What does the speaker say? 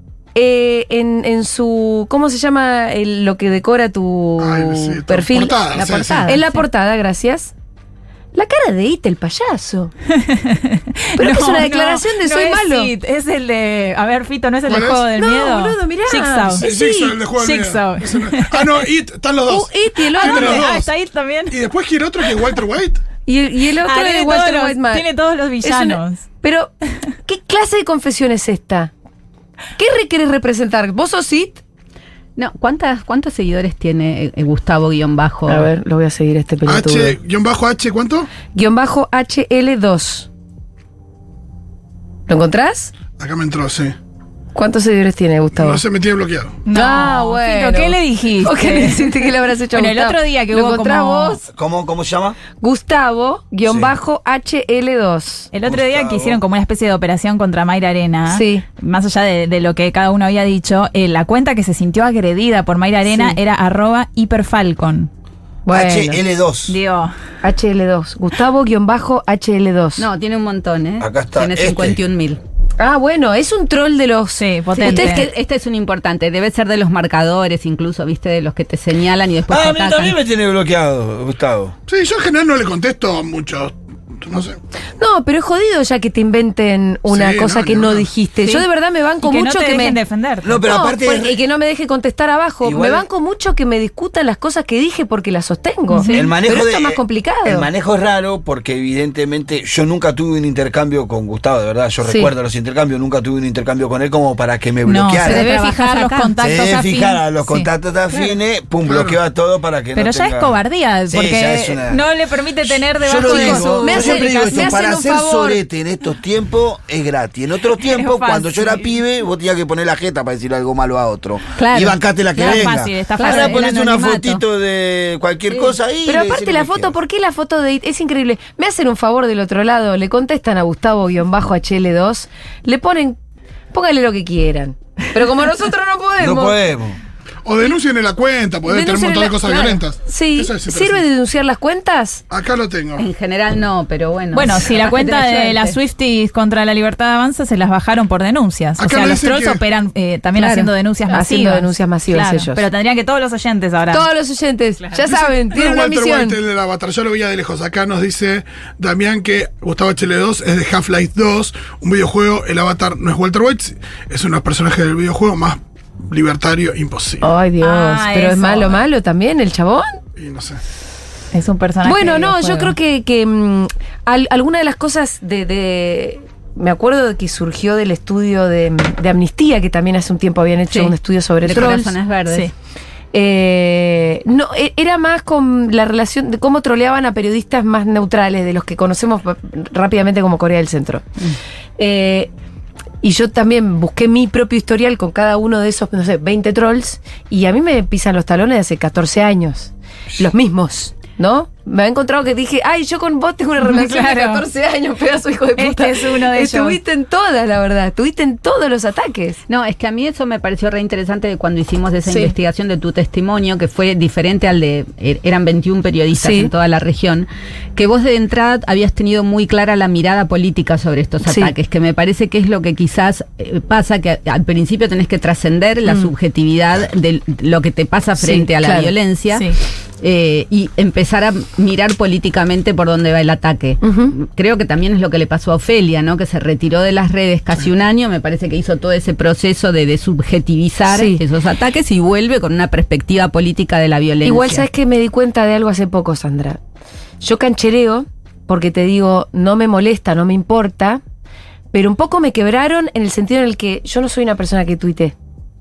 eh, en, en su. ¿Cómo se llama el- lo que decora tu Ay, sí, tu perfil? portada, La sí, portada. sí. En la portada, gracias. La cara de Ita, el payaso. Pero que es No, una no, declaración de no soy es malo. Sid, es el de. A ver, Fito, ¿no es el ¿Cuál de juego del No, miedo? boludo, mirá. Jigsaw. Sí, Sí, Jigsaw, el de juego del miedo. No- Ah, no, It, están los Uh, dos. It y el Ah, otro. Ah, está ahí también. Y después quiere otro que es Walter White. Y el, y el otro Ah, es tiene, Walter todos los, Whiteman. tiene todos los una- villanos. pero, ¿qué clase de confesión es esta? ¿Qué re querés representar? ¿Vos sos It? No, ¿cuántas, ¿cuántos seguidores tiene eh, Gustavo guion bajo? A ver, lo voy a seguir este pelotudo. H, guion bajo H, ¿cuánto? Guión bajo HL2. ¿Lo encontrás? Acá me entró, sí. ¿Cuántos seguidores tiene Gustavo? No se me tiene bloqueado. No, ah, bueno. Fito, ¿qué le dijiste? ¿O qué le dijiste que le habrás hecho a Bueno, el otro día que ¿Lo hubo como- vos? ¿Cómo, ¿Cómo se llama? Gustavo, guion bajo HL2. El otro día que hicieron como una especie de operación contra Mayra Arena, Sí. más allá de, de lo que cada uno había dicho, eh, la cuenta que se sintió agredida por Mayra Arena Sí. era arroba hiperfalcon. Bueno, HL2. Digo, HL2. Gustavo, guion bajo HL2. No, tiene un montón, ¿eh? Acá está, Tiene este. 51 mil. Ah, bueno, es un troll de los. sí, potente. Ustedes que este es un importante, debe ser de los marcadores, incluso, viste, de los que te señalan y después Ah, te a mí atacan. también me tiene bloqueado, Gustavo. Sí, yo en general no le contesto a muchos. No sé. No, pero es jodido ya que te inventen una Sí, cosa no, que no dijiste. Sí. Yo de verdad me banco y que mucho no te que dejen me. defender. No, pero No, aparte. pues, y que no me deje contestar abajo. Igual- me banco mucho que me discutan las cosas que dije porque las sostengo. El manejo pero esto de- es más complicado. El manejo es raro porque evidentemente yo nunca tuve un intercambio con Gustavo, de verdad. Yo Sí. recuerdo los intercambios, nunca tuve un intercambio con él como para que me no, bloqueara. se debe fijar los acá. Se contactos debe fijar a los Sí. contactos afines, pum, Claro. bloquea todo para que Pero no ya tenga- es cobardía, Sí, porque ya es una- no le permite tener debajo de su... siempre digo esto, para hacer sorete en estos tiempos es gratis. En otros tiempos, fácil. cuando yo era pibe, vos tenías que poner la jeta para decir algo malo a otro. Claro. Y bancate la que Claro, venga. fácil, está Claro, Ahora el pones una fotito de cualquier cosa ahí. Pero aparte la foto. ¿por qué la foto de es increíble? Me hacen un favor del otro lado, le contestan a Gustavo-HL2, le ponen, póngale lo que quieran. Pero como nosotros no podemos. No podemos. O denuncien en la cuenta, porque deben tener un montón de la- cosas claro. violentas. Sí, es ¿sirve de denunciar las cuentas? Acá lo tengo. En general no, pero bueno. Bueno, si la cuenta de las. Swifties contra la libertad de avanza se las bajaron por denuncias. Acá o sea, los trolls que- operan eh, también Claro, haciendo denuncias masivas. haciendo denuncias masivas ellos. Pero tendrían que todos los oyentes ahora. Todos los oyentes, ya saben, No tienen una Walter misión. White el del avatar, yo lo veía de lejos. Acá nos dice Damián que Gustavo HL2 es de Half-Life 2, un videojuego. El avatar no es Walter White, es un personaje del videojuego más libertario imposible. Ay, Dios, Ah, pero es malo, malo también el chabón. Y no sé. Es un personaje. Bueno, no, yo creo que, que mm, al- alguna de las cosas de, de- Me acuerdo de que surgió del estudio de, de Amnistía, que también hace un tiempo habían hecho Sí, un estudio sobre de trolls. corazones verdes. Sí. Eh, no, e- era más con la relación de cómo troleaban a periodistas más neutrales, de los que conocemos rápidamente como Corea del Centro. Eh, y yo también busqué mi propio historial con cada uno de esos, no sé, 20 trolls, y a mí me pisan los talones de hace 14 años. Los mismos, ¿no? Me he encontrado que dije, ay, yo con vos tengo una relación de Claro. 14 años, pedazo hijo de Este puta. es uno de ellos. Estuviste en todas, la verdad. Estuviste en todos los ataques. No, es que a mí eso me pareció re interesante de cuando hicimos esa Sí. investigación de tu testimonio, que fue diferente al de, er- eran 21 periodistas Sí. en toda la región, que vos de entrada habías tenido muy clara la mirada política sobre estos Sí. ataques, que me parece que es lo que quizás eh, pasa, que al principio tenés que trascender la subjetividad de lo que te pasa Mm. Frente a la claro. violencia. Sí. eh, y empezar a mirar políticamente por dónde va el ataque. Creo que también es lo que le pasó a Ofelia, ¿no? Que se retiró de las redes casi un año, me parece que hizo todo ese proceso de desubjetivizar Sí. esos ataques y vuelve con una perspectiva política de la violencia. Igual, ¿sabes que Me di cuenta de algo hace poco, Sandra. Yo canchereo porque te digo, no me molesta, no me importa, pero un poco me quebraron en el sentido en el que yo no soy una persona que tuite.